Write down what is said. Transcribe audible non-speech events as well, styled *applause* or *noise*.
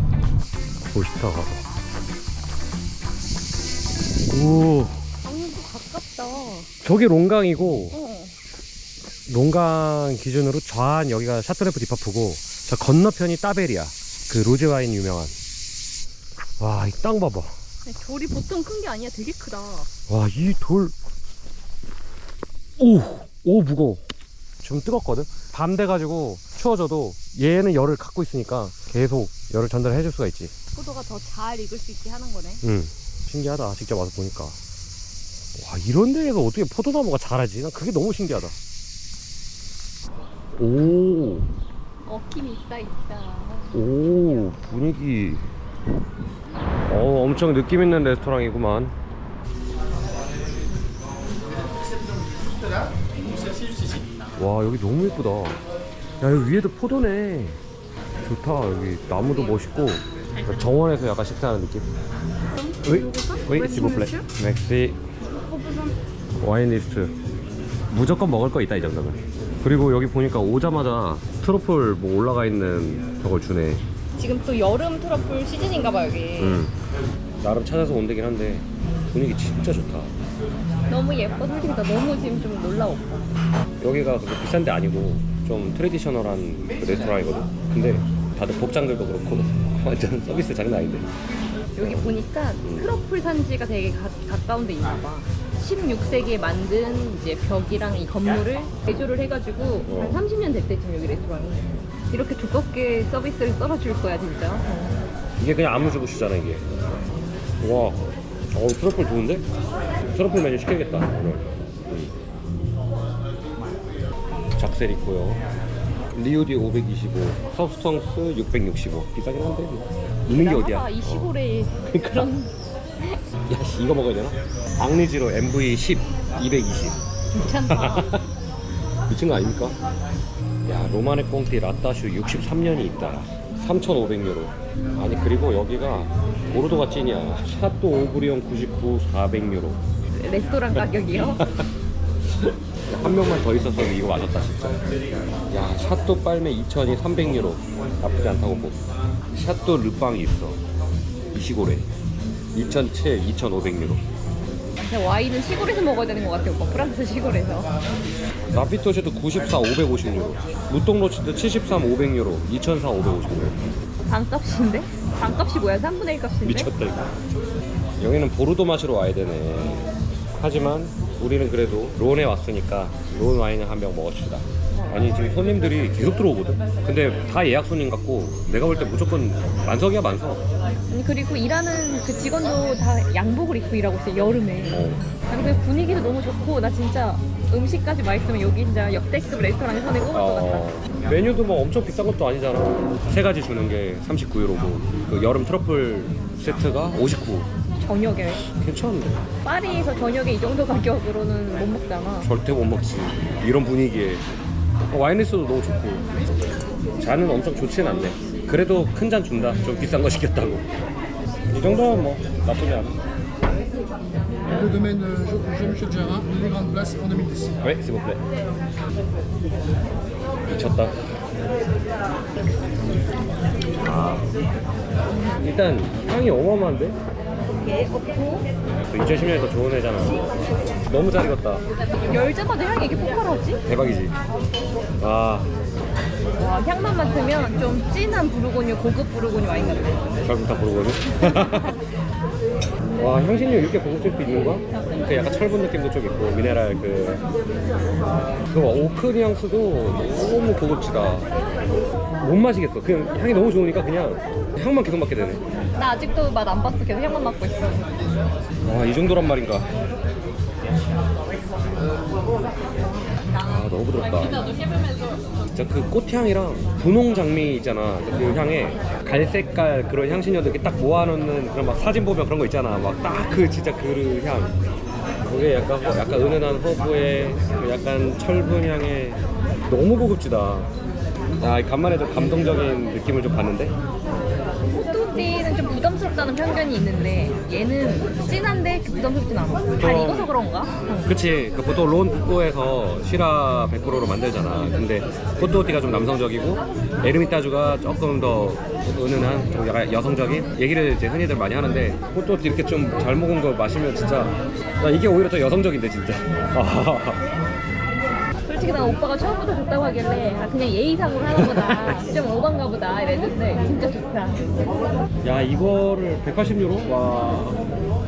멋있다. 오, 방금도 가깝다. 저기 롱강이고 어. 롱강 기준으로 좌한 여기가 샤토네프 디파프고 저 건너편이 따베리아. 그 로즈 와인 유명한. 와, 이 땅 봐봐. 돌이 보통 큰 게 아니야. 되게 크다. 와, 이 돌. 오, 오, 무거워. 좀 뜨겁거든? 밤 돼가지고 추워져도 얘는 열을 갖고 있으니까 계속 열을 전달해 줄 수가 있지. 포도가 더 잘 익을 수 있게 하는 거네. 응. 신기하다. 직접 와서 보니까. 와, 이런 데에서 어떻게 포도나무가 자라지? 난 그게 너무 신기하다. 오, 얻긴 있다 있다. 오, 분위기. 어, 엄청 느낌 있는 레스토랑이구만. 와, 여기 너무 예쁘다. 야, 여기 위에도 포도네. 좋다. 여기 나무도 멋있고. 정원에서 약간 식사하는 느낌. Oui, oui, s'il vous plaît. Merci. 와인 리스트. 무조건 먹을 거 있다, 이 정도면. 그리고 여기 보니까 오자마자 트러플 뭐 올라가 있는 저걸 주네. 지금 또 여름 트러플 시즌인가 봐 여기. 응. 나름 찾아서 온 데긴 한데 분위기 진짜 좋다. 너무 예뻐. 솔직히 나 너무 지금 좀 놀라 오빠. 여기가 그렇게 비싼 데 아니고 좀 트레디셔널한 그 레스토랑이거든. 근데 다들 복장들도 그렇고 *laughs* 완전 서비스 장난 아닌데. 여기 보니까 트러플 산지가 되게 가, 가까운 데 있나 봐. 16세기에 만든 이제 벽이랑 이 건물을 개조를 해가지고 어. 한 30년 됐대 지금 여기 레스토랑이. 이렇게 두껍게 서비스를 썰어줄 거야 진짜. 이게 그냥 아무 주부시잖아 이게. 와, 어 트러플 좋은데? 트러플 메뉴 시켜야겠다 오늘. 음. 작셀 있고요. 리오디 525, 서브스턴스 665. 비싸긴 한데 뭐. 있는 게 어디야? 이 시골에 그러니까. 그런 *laughs* 야, 씨, 이거 먹어야 되나? 앙리지로 MV 10, 220. 괜찮다. *laughs* 미친 거 아닙니까? 야, 로마네 꽁띠 라따슈 63년이 있다. 3,500유로. 아니, 그리고 여기가 보르도가 찐이야. 샤또 오브리온 99, 400유로. 레스토랑 가격이요? *laughs* 한 명만 더 있었어도 이거 맞았다, 진짜. 야, 샤또 빨메 2,000이 300유로. 나쁘지 않다고 보. 샤또 르빵이 있어. 이 시골에. 2,007, 2,500유로. 근데 와인은 시골에서 먹어야 되는 것 같아 오빠 프랑스 시골에서 라피토시도 94, 550유로. 무똥로치도 73, 500유로. 2,400, 550유로. 반값인데? 반값이 뭐야? 3분의 1 값인데? 미쳤다 이거. 여기는 보르도 마시러 와야 되네. 하지만 우리는 그래도 론에 왔으니까 론 와인을 한 병 먹읍시다. 아니 지금 손님들이 계속 들어오거든. 근데 다 예약 손님 같고 내가 볼 때 무조건 만석이야 만석. 아니 그리고 일하는 그 직원도 다 양복을 입고 일하고 있어 여름에 어. 아니 그 분위기도 너무 좋고 나 진짜 음식까지 맛있으면 여기 진짜 역대급 레스토랑에 손에 꼽을 것 같다 어, 메뉴도 뭐 엄청 비싼 것도 아니잖아. 세 가지 주는 게 39유로고 그 여름 트러플 세트가 59. 저녁에 괜찮은데? 파리에서 저녁에 이 정도 가격으로는 못 먹잖아 절대 못 먹지. 이런 분위기에 어, 와인리스도 너무 좋고 잔은 엄청 좋진 않네. 그래도 큰 잔 준다. 좀 비싼 거 시켰다고. 이 정도면 뭐 나쁘지 않아. Le domaine euh, Je- Jean-Michel Jarrin, une grande place en 2010. 왜? 스모플레. 미쳤다. 아, 일단 향이 어마어마한데? 예 없고 2010년에 더 좋은 애잖아. 너무 잘 익었다. 열자마자 향이 이렇게 폭발하지? 대박이지. 와, 와 향만 맡으면 좀 진한 부르고뉴 고급 부르고뉴 와인 같아 결국 다 부르거든. 와, 향신료 이렇게 고급질 수 있는 거야? 그 약간 철분 느낌도 좀 있고, 미네랄 그. 그 오크 향수도 너무 고급지다. 못 마시겠어. 그냥 향이 너무 좋으니까 그냥 향만 계속 맡게 되네. 나 아직도 맛 안 봤어 계속 향만 맡고 있어 와, 이 정도란 말인가. 아 너무 부드럽다. 진짜 그 꽃향이랑 분홍 장미 있잖아. 그 향에 갈색깔 그런 향신료들 이렇게 딱 모아놓는 그런 막 사진 보면 그런 거 있잖아. 막 딱 그 진짜 그 향. 그게 약간 약간 은은한 허브에 그 약간 철분 향에 너무 고급지다. 야 간만에 좀 감동적인 느낌을 좀 받는데. 호뚜띠는 좀 부담스럽다는 편견이 있는데 얘는 진한데 부담스럽진 않아. 잘 어. 익어서 그런가? 그치 그 보통 론 북고에서 시라 100%로 만들잖아 근데 코토티가 좀 남성적이고 에르미타주가 조금 더 은은한 좀 약간 여성적인 얘기를 이제 흔히들 많이 하는데 코토티 이렇게 좀 잘 먹은 거 마시면 진짜 나 이게 오히려 더 여성적인데 진짜 *laughs* 솔직히 난 오빠가 처음부터 좋다고 하길래 아, 그냥 예의상으로 하는 거다. 좀 오반가 보다 이랬는데 진짜 좋다. 야 이거를 180유로? 와